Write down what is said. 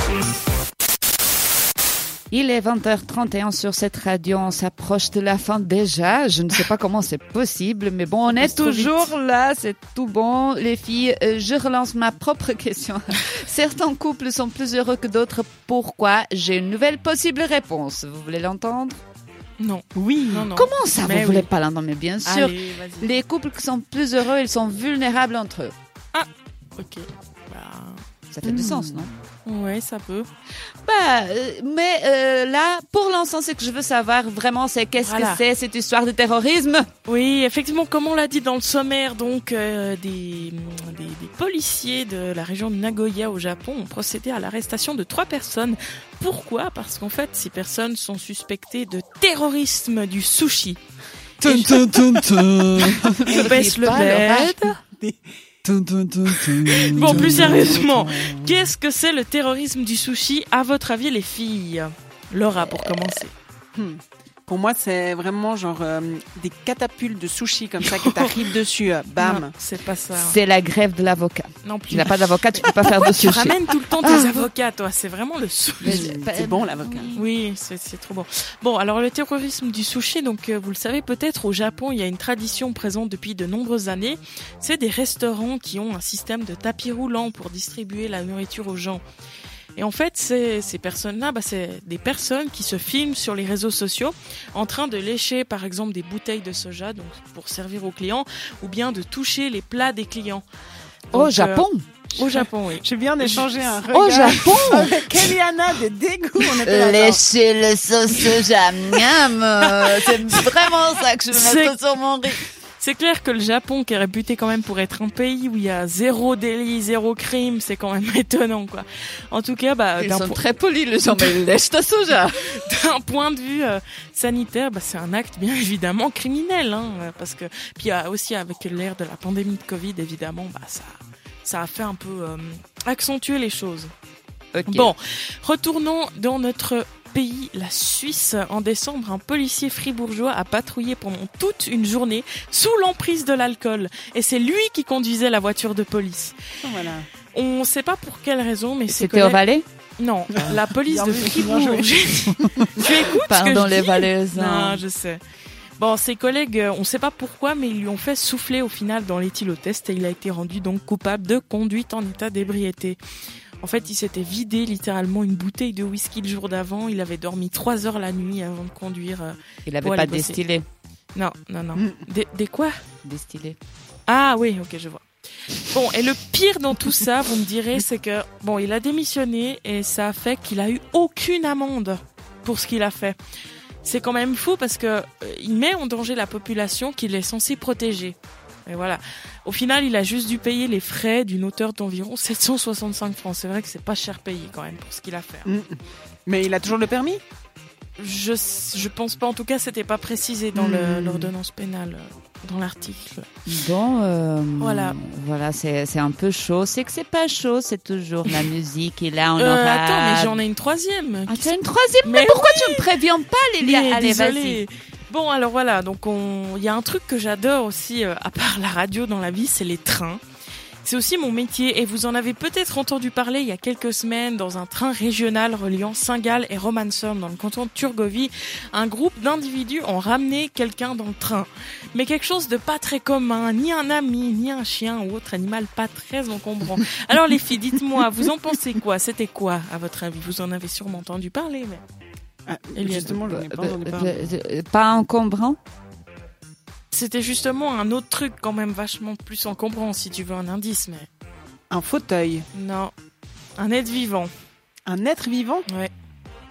Il est 20h31 sur cette radio, on s'approche de la fin déjà. Je ne sais pas comment c'est possible, mais bon, on est passe trop toujours là, c'est tout bon. Les filles, euh, je relance ma propre question. Certains couples sont plus heureux que d'autres. Pourquoi J'ai une nouvelle possible réponse. Vous voulez l'entendre Non. Oui. Non, non. Comment ça Vous Mais voulez oui. pas l'entendre Mais bien sûr. Allez, vas-y. Les couples qui sont plus heureux, ils sont vulnérables entre eux. Ok. Bah, Ça fait du sens, non ouais, ça peut. Bah, euh, mais euh, là, pour l'instant, ce que je veux savoir vraiment, c'est qu'est-ce Voilà. que c'est cette histoire de terrorisme Oui, effectivement, comme on l'a dit dans le sommaire, donc euh, des, des- des policiers de la région de Nagoya au Japon ont procédé à l'arrestation de trois personnes. Pourquoi Parce qu'en fait, ces personnes sont suspectées de terrorisme du sushi. Tun, tun, tun, tun. Je baisse le pas leur bed. Tun, tun, tun, tun. Bon, plus Tun, sérieusement, tun, tun. Qu'est-ce que c'est le terrorisme du sushi, à votre avis, les filles Laura, pour commencer. Pour moi, c'est vraiment genre euh, des catapultes de sushi comme ça qui t'arrivent dessus. euh, bam. Non, C'est pas ça. C'est la grève de l'avocat. Non Tu plus. n'as pas d'avocat, tu peux pas faire de Tu sushi. ramènes Ah. tout le temps tes avocats, toi. C'est vraiment le sushi. Mais- C'est bon l'avocat. Oui, c'est c'est trop bon. Bon, alors le terrorisme du sushi, donc euh, vous le savez peut-être, au Japon, il y a une tradition présente depuis de nombreuses années. C'est des restaurants qui ont un système de tapis roulant pour distribuer la nourriture aux gens. Et en fait, ces, ces personnes-là, bah, c'est des personnes qui se filment sur les réseaux sociaux en train de lécher, par exemple, des bouteilles de soja donc pour servir aux clients, ou bien de toucher les plats des clients. Donc, Au euh, Japon Au Japon, oui. J'ai bien échangé un regard. Au Japon Avec Eliana, des dégoûts. On était là, genre, Lécher le sauce soja, miam euh, C'est vraiment ça que je veux C'est- mettre sur mon riz. C'est clair que le Japon, qui est réputé quand même pour être un pays où il y a zéro délit, zéro crime, c'est quand même étonnant, quoi. En tout cas, bah, Ils d'un sont po- très polis, les gens, mais lèche ta soja d'un point de vue euh, sanitaire, bah, c'est un acte bien évidemment criminel, hein, euh, parce que puis euh, aussi avec l'ère de la pandémie de Covid, évidemment, bah ça, ça a fait un peu euh, accentuer les choses. Bon, retournons dans notre pays, la Suisse. En décembre, un policier fribourgeois a patrouillé pendant toute une journée sous l'emprise de l'alcool. Et c'est lui qui conduisait la voiture de police. Ah, voilà. On ne sait pas pour quelle raison, mais c'est C'était au collègues- Valais Non, la police Bien de vu, Fribourg. bien joué. tu écoutes ce que Pardon je les dis Valaisans. non, je sais. Bon, ses collègues, euh, on ne sait pas pourquoi, mais ils lui ont fait souffler au final dans l'éthylotest et il a été rendu donc coupable de conduite en état d'ébriété. En fait, il s'était vidé littéralement une bouteille de whisky le jour d'avant. Il avait dormi trois heures la nuit avant de conduire. euh, Il n'avait Pour pas aller bosser. distillé. Non, non, non. Mm. Des, des quoi Distillé. Ah oui, ok, je vois. Bon, et le pire dans tout ça, vous me direz, c'est que, bon, il a démissionné et ça a fait qu'il a eu aucune amende pour ce qu'il a fait. C'est quand même fou parce que euh, il met en danger la population qu'il est censé protéger. Et voilà. Au final, il a juste dû payer les frais d'une hauteur d'environ 765 francs. C'est vrai que c'est pas cher payé quand même pour ce qu'il a fait. Mm. Mais il a toujours le permis Je, je pense pas, en tout cas, c'était pas précisé dans le- l'ordonnance pénale, euh, dans l'article. Bon, euh, Voilà. Voilà, c'est c'est un peu chaud. C'est que c'est pas chaud, c'est toujours la musique et là on Euh, aura. attends, mais j'en ai une troisième. Ah, Qu'est-ce t'as une troisième. Mais, Mais pourquoi tu me préviens pas, Lélia Mais Allez, vas-y. désolée. Bon, alors voilà, donc on- il y a un truc que j'adore aussi, euh, à part la radio dans la vie, c'est les trains. C'est aussi mon métier et vous en avez peut-être entendu parler il y a quelques semaines dans un train régional reliant Saint-Gall et Romanson dans le canton de Turgovie. Un groupe d'individus ont ramené quelqu'un dans le train. Mais quelque chose de pas très commun, ni un ami, ni un chien ou autre animal pas très encombrant. Alors les filles, dites-moi, vous en pensez quoi C'était quoi à votre avis Vous en avez sûrement entendu parler, mais... Ah, Eliane. Justement, je n'ai pas entendu Bah, parler. bah, bah, pas encombrant C'était justement un autre truc quand même vachement plus encombrant si tu veux un indice, mais Un fauteuil. non. Un être vivant. Un être vivant